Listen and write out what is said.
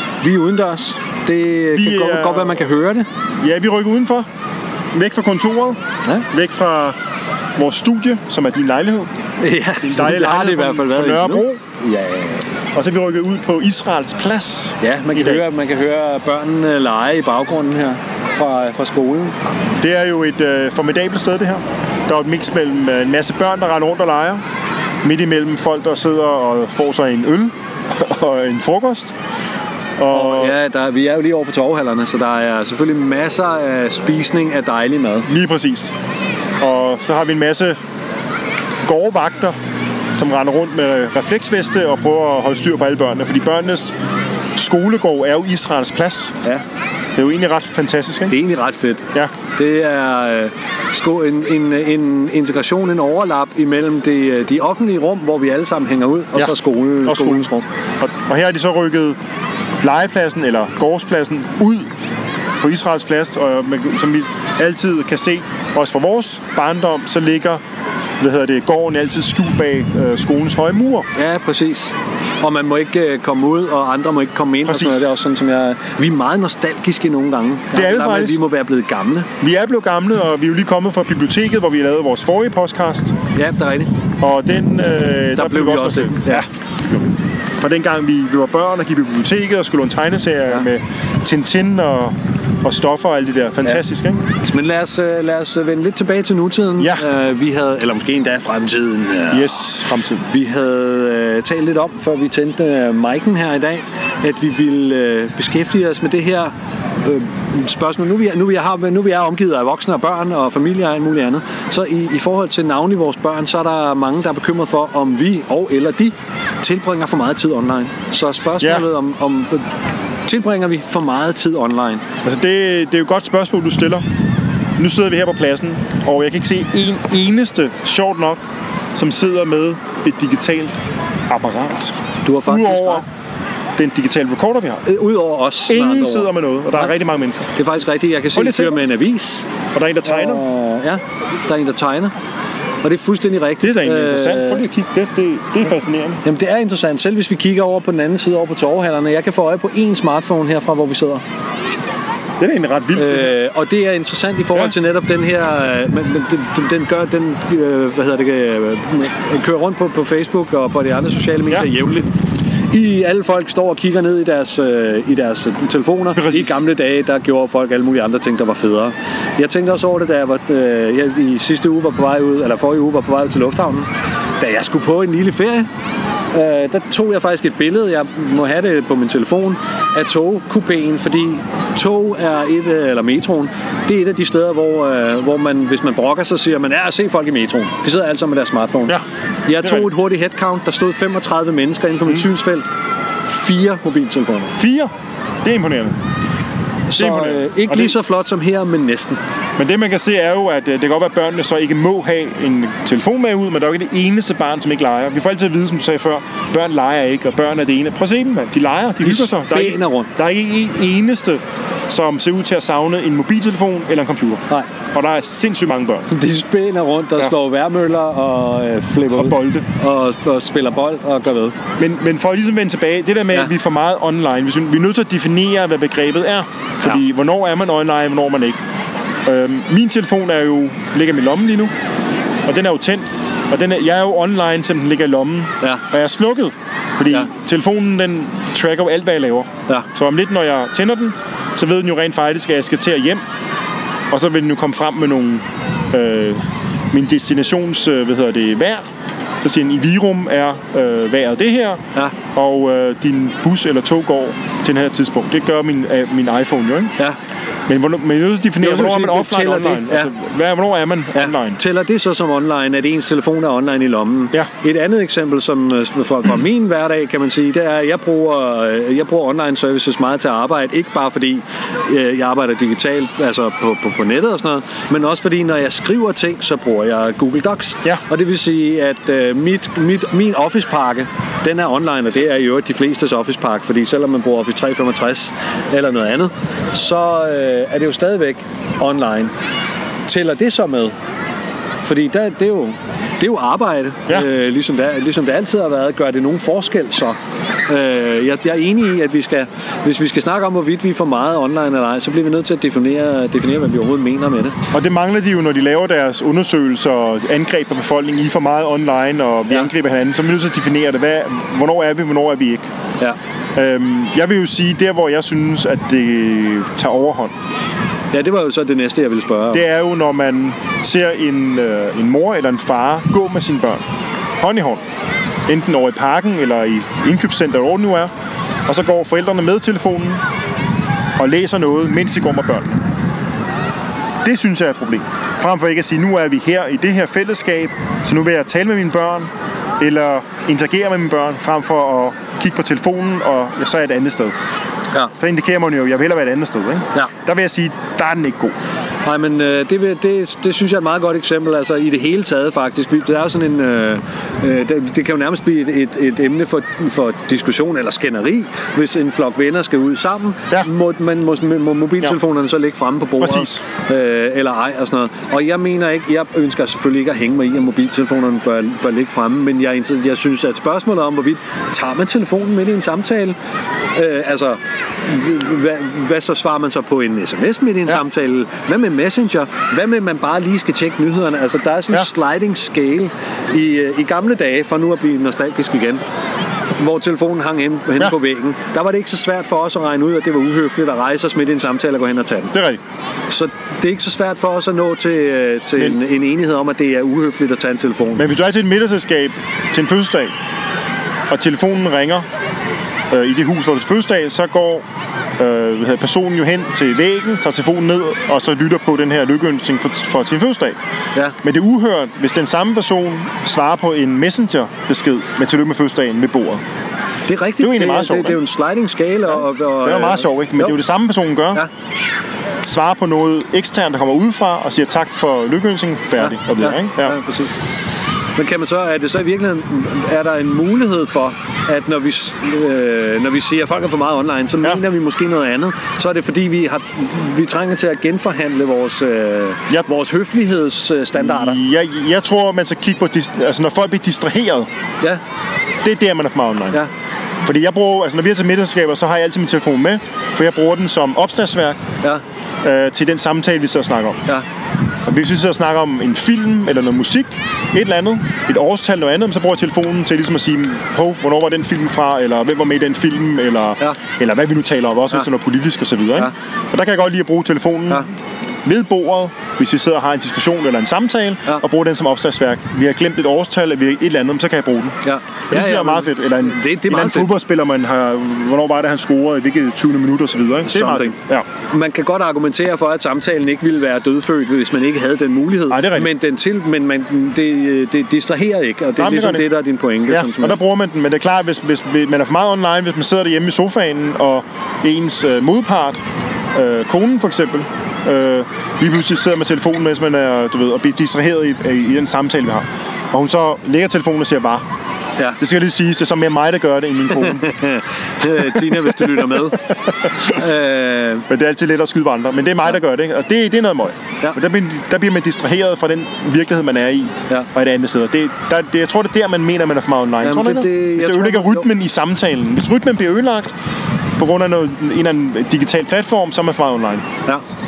Vi er udendørs. Det Vi vi kan godt, er- godt være, man kan høre det. Ja, vi rykker udenfor. Væk fra kontoret. Ja. Væk fra vores studie, som er din lejlighed. Ja, dejlig det har det i lejlighed hvert fald på- været på indtil nu. Nørrebro. Ja, Og så er vi rykket ud på Israels plads. ja man, i kan dag. høre, man kan høre børnene lege i baggrunden her fra, fra skolen. Det er jo et øh, formidabelt sted, det her. Der er et mix mellem øh, en masse børn, der render rundt og leger. Midt imellem folk, der sidder og får sig en øl og en frokost. Og, og Ja, der, vi er jo lige over for torvhallerne, så der er selvfølgelig masser af spisning af dejlig mad. Lige præcis. Og så har vi en masse gårdvagter, som render rundt med refleksveste og prøver at holde styr på alle børnene. Fordi børnenes skolegård er jo Israels plads. Ja, Det er jo egentlig ret fantastisk, ikke? det er egentlig ret fedt. Ja. Det er øh, sko- en, en, en integration, en overlap imellem det, øh, de offentlige rum, hvor vi alle sammen hænger ud, og Ja. så skolen, Og og skolen. skolens rum. Og, og her er de så rykket legepladsen eller gårdspladsen ud på Israels plads, og man, som vi altid kan se, også fra vores barndom, så ligger hvad hedder det, gården altid skjult bag øh, skolens høje mur. Ja, præcis. Og man må ikke øh, komme ud, og andre må ikke komme ind. Præcis. Og sådan noget. Det er også sådan, som jeg... Vi er meget nostalgiske nogle gange. Altså, Det er vi Der med, at faktisk. Vi må være blevet gamle. Vi er blevet gamle, og vi er jo lige kommet fra biblioteket, hvor vi lavede vores forrige podcast. Ja, det er rigtigt. Og den... Øh, der, blev vi også lidt- lidt- Ja, det gjorde vi. Fra dengang vi, vi var børn og gik i biblioteket og skulle låne tegneserier ja. Ja. med Tintin og, og stoffer og alt det der. Fantastisk, ja. ikke? Men lad os, øh, lad os øh, vende lidt tilbage til nutiden. Ja. Øh, Vi havde, eller måske endda fremtiden. øh, Yes, fremtiden. Vi havde øh, talt lidt om, før vi tændte øh, mic'en her i dag, at vi ville øh, beskæftige os med det her øh, spørgsmål. Nu vi, er- nu, vi har, nu vi er omgivet af voksne og børn og familier og alt muligt andet, så i, i forhold til navnlig vores børn, så er der mange, der er bekymret for, om vi og eller de tilbringer for meget tid online. Så spørgsmålet Ja. ja. om, om øh, tilbringer vi for meget tid online? Altså, det, det er jo et godt spørgsmål, du stiller. Nu sidder vi her på pladsen, og jeg kan ikke se en eneste, sjovt nok, som sidder med et digitalt apparat. Du har faktisk Udover ret. den digitale recorder, vi har. Øh, Udover os. med andre Ingen ord. sidder med noget, og der er Nej. rigtig mange mennesker. Det er faktisk rigtigt. Jeg kan se, Prøv lige at at se fyr på. med en avis. Og der er en, der tegner. Og, ja, der er en, der tegner. Og det er fuldstændig rigtigt. Det er da egentlig Øh, interessant. Prøv lige at kigge. Det, det, det er fascinerende. Jamen, det er interessant. Selv hvis vi kigger over på den anden side, over på torvhallerne. Jeg kan få øje på én smartphone herfra, hvor vi sidder. Det er da egentlig ret vildt. Øh, Øh, og det er interessant i forhold Ja. ja. til netop den her... øh, Men, men den- den, den gør... Den, øh, hvad hedder det? Øh, den kører rundt på, på Facebook og på de andre sociale medier Ja. ja. jævnligt. I alle folk står og kigger ned i deres, øh, i deres telefoner. Præcis. I gamle dage, der gjorde folk alle mulige andre ting, der var federe. Jeg tænkte også over det, da jeg, var, øh, jeg i sidste uge var på vej ud, eller forrige uge var på vej ud til lufthavnen. Da jeg skulle på en lille ferie, øh, der tog jeg faktisk et billede, jeg må have det på min telefon, af togkupéen, fordi tog er et, øh, eller metroen, det er et af de steder, hvor, øh, hvor man, hvis man brokker, så siger man, ja, se folk i metroen. De sidder alle sammen med deres smartphone. Ja, jeg er tog et rigtigt. hurtigt headcount, der stod 35 mennesker inden for Mhm. mit synsfelt. Fire mobiltelefoner. fire. Det er imponerende. Så imponerende. øh, Og ikke lige det- så flot som her, men næsten. Men det, man kan se, er jo, at øh, det kan godt være, at børnene så ikke må have en telefon med ud, men der er jo ikke det eneste barn, som ikke leger. Vi får altid at vide, som du sagde før, børn leger ikke, og børn er det ene. Prøv at se dem, mand. De leger, de, de hygger sig. Der er, ikke, spæner rundt. der er ikke en eneste, som ser ud til at savne en mobiltelefon eller en computer. Nej. Og der er sindssygt mange børn. De spænder rundt og Ja. ja. slår værmøller og øh, flipper Og ud. bolde. Og, og spiller bold og gør ved. Men, men for at ligesom vende tilbage, det der med, ja. Ja. at vi er for meget online, vi, synes- vi er nødt til at definere, hvad begrebet er. Fordi ja. hvornår er man online, hvornår er man ikke. Øhm, min telefon er jo, ligger i min lomme lige nu, og den er jo tændt. Og den er, jeg er jo online, selvom den ligger i lommen. Ja. Og jeg er slukket, fordi ja. Ja. telefonen den tracker jo alt, hvad jeg laver. Ja. Så om lidt, når jeg tænder den, så ved den jo rent faktisk, at jeg skal til at hjem. Og så vil den jo komme frem med nogle... Øh, min destinations, øh, hvad hedder det, vejr. Så siger den, i Virum er øh, vejret det her, Ja. og øh, din bus eller tog går til den her tidspunkt. Det gør min, øh, min iPhone jo, ikke? Ja. Men hvornår, men jeg er nødt til at definere, Det er jo hvornår er man sådan, offline det tæller det. online? Ja. Altså, hvad, hvornår er man Ja. online? Tæller det så som online, at ens telefon er online i lommen? Ja. Et andet eksempel som øh, fra, fra min hverdag, kan man sige, det er, at jeg bruger, øh, jeg bruger online services meget til at arbejde. Ikke bare fordi øh, jeg arbejder digitalt, altså på, på, på nettet og sådan noget, men også fordi, når jeg skriver ting, så bruger jeg Google Docs. Ja. Og det vil sige, at øh, mit, mit, min Office-pakke, den er online, og det er i øvrigt de flestes Office-pakke, fordi selvom man bruger Office 365 eller noget andet, så øh, er det jo stadigvæk online. Tæller det så med? Fordi der, det er jo... det er jo arbejde, Ja. ja. øh, ligesom, det, er- ligesom det altid har været. Gør det nogen forskel så? Øh, jeg, jeg er enig i, at vi skal, hvis vi skal snakke om, hvorvidt vi er for meget online eller ej, så bliver vi nødt til at definere, definere hvad vi overhovedet mener med det. Og det mangler de jo, når de laver deres undersøgelser og angreb på befolkningen. I er for meget online, og vi ja. Ja. angriber hinanden. Så er vi nødt til at definere det. Hvad, hvornår er vi, hvornår er vi ikke? Ja. Øhm, jeg vil jo sige, der hvor jeg synes, at det tager overhånd, ja, det var jo så det næste, jeg ville spørge om. det er jo, når man ser en, øh, en mor eller en far gå med sine børn hånd i hånd. Enten over i parken eller i indkøbscenteret, hvor det nu er. Og så går forældrene med telefonen og læser noget, mens de går med børnene. Det synes jeg er et problem. Frem for ikke at sige, nu er vi her i det her fællesskab, så nu vil jeg tale med mine børn, eller interagere med mine børn, frem for at kigge på telefonen, og ja, så er jeg et andet sted. Ja. Så indikerer man jo, at jeg vil hellere være et andet sted. Ikke? Ja. Der vil jeg sige, der er den ikke god. Nej, men øh, det, vil- det, det synes jeg er et meget godt eksempel, altså i det hele taget faktisk. Vi- Det er jo sådan en, øh, øh, det, det kan jo nærmest blive et, et, et emne for, for diskussion eller skænderi, hvis en flok venner skal ud sammen. Ja. Må, man, må, må mobiltelefonerne ja. så ligge fremme på bordet? Præcis. Øh, eller ej og sådan noget. Og jeg mener ikke, jeg ønsker selvfølgelig ikke at hænge mig i, at mobiltelefonerne bør, bør ligge fremme, men jeg, er indstillet- jeg synes, at spørgsmålet om, hvorvidt tager man telefonen midt i en samtale, øh, altså, h- hvad, hvad så svarer man så på en sms midt i en Ja. ja. samtale? Hvad med Messenger? Hvad med, at man bare lige skal tjekke nyhederne? Altså, der er sådan en Ja. ja. sliding scale i, øh, i gamle dage, for nu at blive nostalgisk igen hvor telefonen hang hen, hen Ja. ja. på væggen. Der var det ikke så svært for os at regne ud, at det var uhøfligt at rejse os midt i en samtale og gå hen og tage den. Det er rigtigt. Så det er ikke så svært for os at nå til, øh, til Men- en, en enighed om, at det er uhøfligt at tage en telefon. Men hvis du er til et middagsselskab til en fødselsdag, og telefonen ringer øh, i det hus, hvor du er til fødselsdag, så går øh, hvad hedder, personen jo hen til væggen, tager telefonen ned, og så lytter på den her lykkeønsning på- for sin fødselsdag. Ja. Men det er uhørt, hvis den samme person svarer på en messenger-besked med tillykke med fødselsdagen ved bordet. Det er rigtigt. Det er jo egentlig det, meget sjovt, det, det er jo en sliding scale. Og, og, og, Det er jo meget sjovt, ikke? Men det er jo det samme, personen gør. Øh, Ja. Svarer på noget eksternt, der kommer udefra, og siger tak for lykkeønsningen, færdig. og videre, ikke? ja, ja, præcis. Men kan man så, er det så i virkeligheden, er der en mulighed for, at når vi, s- øh, når vi siger, at folk er for meget online, så Ja. ja. mener vi måske noget andet. Så er det fordi, vi, har, vi trænger til at genforhandle vores, øh, Ja. ja. vores høflighedsstandarder. Jeg, jeg tror, man skal kigge på, dis- altså når folk bliver distraheret, Ja, det er der, man er for meget online. ja, Fordi jeg bruger, altså når vi er til middagsselskaber, så har jeg altid min telefon med, for jeg bruger den som opslagsværk ja, øh, til den samtale, vi sidder og snakker om. ja. Og hvis vi sidder og snakker om en film eller noget musik, et eller andet, et årstal noget andet, så bruger jeg telefonen til ligesom at sige, hov, hvornår var den film fra, eller hvem var med i den film, eller, ja. Ja. eller hvad vi nu taler om, også ja. Ja. hvis det er noget politisk osv. Ja. Ja. Og der kan jeg godt lide at bruge telefonen ja. Ja. ved bordet, hvis vi sidder og har en diskussion eller en samtale, ja. Ja. og bruger den som opslagsværk. Vi har glemt et årstal, eller vi har et eller andet, så kan jeg bruge den. ja. Ja, det synes ja, jeg er men- meget fedt. Eller en, det, det er en eller anden meget fedt. fodboldspiller, man har, hvornår var det, han scorede, i hvilket 20. minut osv. Det er meget fedt. Something. Ja. Man kan godt argumentere for, at samtalen ikke ville være dødfødt, hvis man ikke havde den mulighed. Nej, det er rigtigt. men den til, men man, det, det distraherer ikke, og det er Nej, men det ligesom gør det, det. der er din pointe. sådan som ja, og der jeg- bruger man den. Men det er klart, hvis, hvis, hvis man er for meget online, hvis man sidder derhjemme i sofaen, og ens øh, modpart, øh, konen for eksempel, øh, lige pludselig sidder med telefonen, mens man er, du ved, og bliver distraheret i, i, i den samtale, vi har. Og hun så lægger telefonen og siger bare, ja. det skal lige siges, det er så mere mig, der gør det, end min kone. Øh, Tina, hvis du lytter med. øh, Men det er altid let at skyde på andre. Men det er mig, der gør det. Ikke? Og det, det er noget møg. Ja. Ja. For der, bliver, der bliver man distraheret fra den virkelighed, man er i. Ja. Og et andet sted. Og Det, der, det, jeg tror, det er der, man mener, man er for meget online. Jamen, tror du det- ikke det- Hvis jeg det tror, ødelægger det- jo. rytmen i samtalen. Hvis rytmen bliver ødelagt på grund af noget, en eller anden digital platform, så er man for meget online. ja.